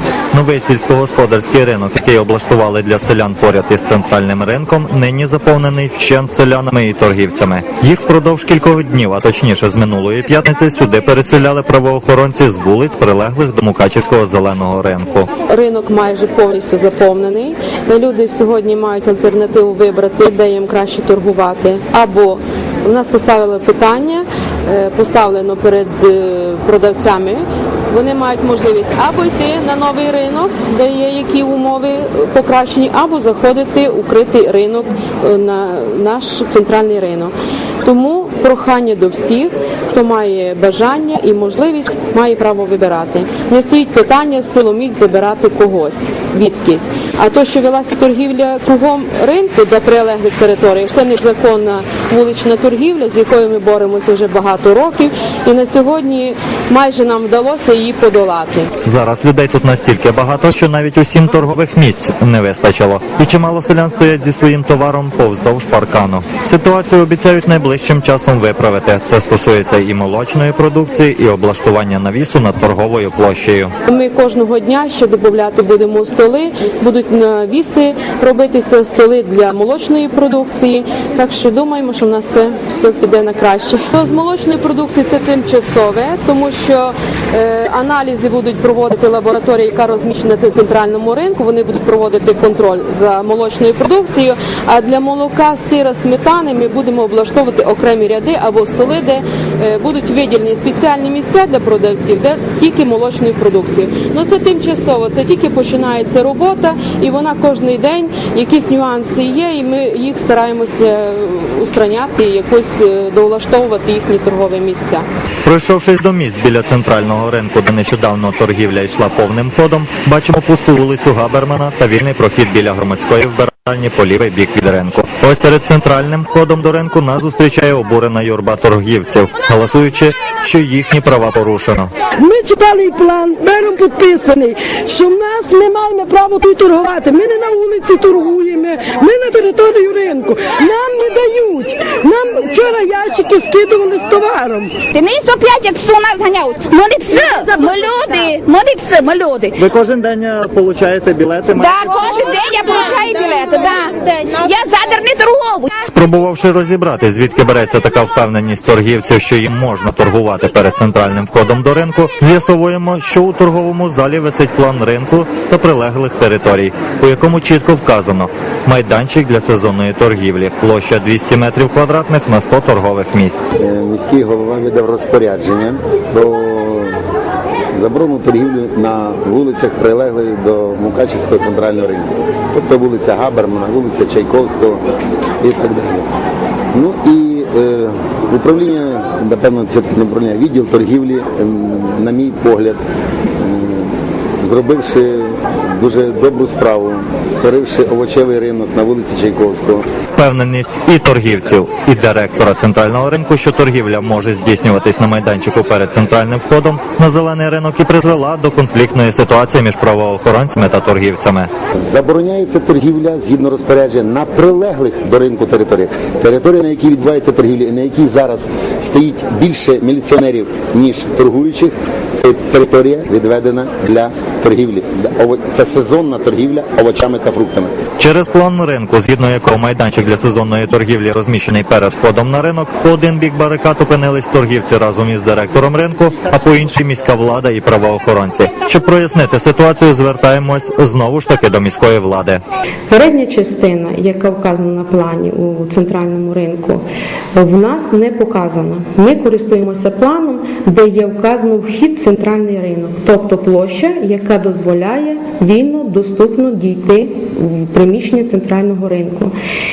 Новий сільськогосподарський ринок, який облаштували для селян поряд із центральним ринком, нині заповнений вщент селянами і торгівцями. Їх впродовж кількох днів, а точніше з минулої п'ятниці, сюди переселяли правоохоронці з вулиць, прилеглих до Мукачівського зеленого ринку. Ринок майже повністю заповнений. Люди сьогодні мають альтернативу вибрати, де їм краще торгувати. Або у нас поставили питання, е, поставлено перед е, продавцями. Вони мають можливість або йти на новий ринок, де є які умови покращені, або заходити укритий ринок е, на наш центральний ринок. Тому прохання до всіх, хто має бажання і можливість, має право вибирати. Не стоїть питання силоміць забирати когось відкись. А то, що велася торгівля кругом ринку до прилеглих територій, це незаконна вулична торгівля, з якою ми боремося вже багато років, і на сьогодні майже нам вдалося її подолати. Зараз людей тут настільки багато, що навіть у сім торгових місць не вистачило. І чимало селян стоять зі своїм товаром повздовж паркану. Ситуацію обіцяють найближчим часом виправити. Це стосується і молочної продукції, і облаштування навісу над торговою площею. Ми кожного дня ще додати будемо столи, будуть навіси робитися столи для молочної продукції. Так що думаємо, що в нас це все піде на краще. З молочної продукції це тимчасове, тому що е, аналізи будуть проводити лабораторія, яка розміщена на центральному ринку. Вони будуть проводити контроль за молочною продукцією. А для молока, сира, сметани ми будемо облаштовувати окремі ряди або столи, де е, будуть виділені спеціальні місця для продавців, де тільки молочної продукції. Ну це тимчасово, це тільки починається робота, і вона кожен день якісь нюанси є, і ми їх стараємося е, устраняти, якось довлаштовувати їхні торгові місця. Пройшовшись до місць біля центрального ринку, де нещодавно торгівля йшла повним ходом, бачимо пусту вулицю Габермана та вільний прохід біля громадської вбиральні по лівий бік від ринку. Ось перед центральним входом до ринку нас зустрічає обурена юрба торгівців, голосуючи, що їхні права порушено. Ми читали план, мером підписаний, що в нас ми маємо право тут торгувати. Ми не на вулиці торгуємо, ми на територію ринку. Нам не дають. Нам вчора ящики скидували з товаром. Ти не 105, як псу нас ганяють. Ми не пси, ми люди, люди. Ви кожен день отримуєте білети? Да, кожен день я получаю білети, да. Я задер не торговую. Спробувавши розібрати, звідки береться така впевненість торгівців, що їм можна торгувати перед центральним входом до ринку, з'ясовуємо, що у торговому залі висить план ринку та прилеглих територій, у якому чітко вказано майданчик для сезонної торгівлі, площа 200 метрів квадратних на 100 торгових місць. Е, Міський голова видав розпорядження про заборону торгівлю на вулицях, прилеглих до Мукачівського центрального ринку. Тобто вулиця Габермана, вулиця Чайковського і так далі. Ну і е, управління, напевно, все-таки не відділ торгівлі, ем, на мій погляд, зробивши дуже добру справу, створивши овочевий ринок на вулиці Чайковського. Впевненість і торгівців, і директора центрального ринку, що торгівля може здійснюватись на майданчику перед центральним входом на зелений ринок і призвела до конфліктної ситуації між правоохоронцями та торгівцями. Забороняється торгівля згідно розпорядження на прилеглих до ринку територіях. Територія, на якій відбувається торгівля, і на якій зараз стоїть більше міліціонерів ніж торгуючих, це територія відведена для торгівлі. Це сезонна торгівля овочами та фруктами. Через план ринку, згідно якого майданчик для сезонної торгівлі розміщений перед входом на ринок, по один бік барикад опинились торгівці разом із директором ринку, а по іншій міська влада і правоохоронці. Щоб прояснити ситуацію, звертаємось знову ж таки до міської влади. Передня частина, яка вказана на плані у центральному ринку, в нас не показана. Ми користуємося планом, де є вказано вхід в центральний ринок, тобто площа, яка дозволяє вільно, доступно дійти в приміщення центрального ринку.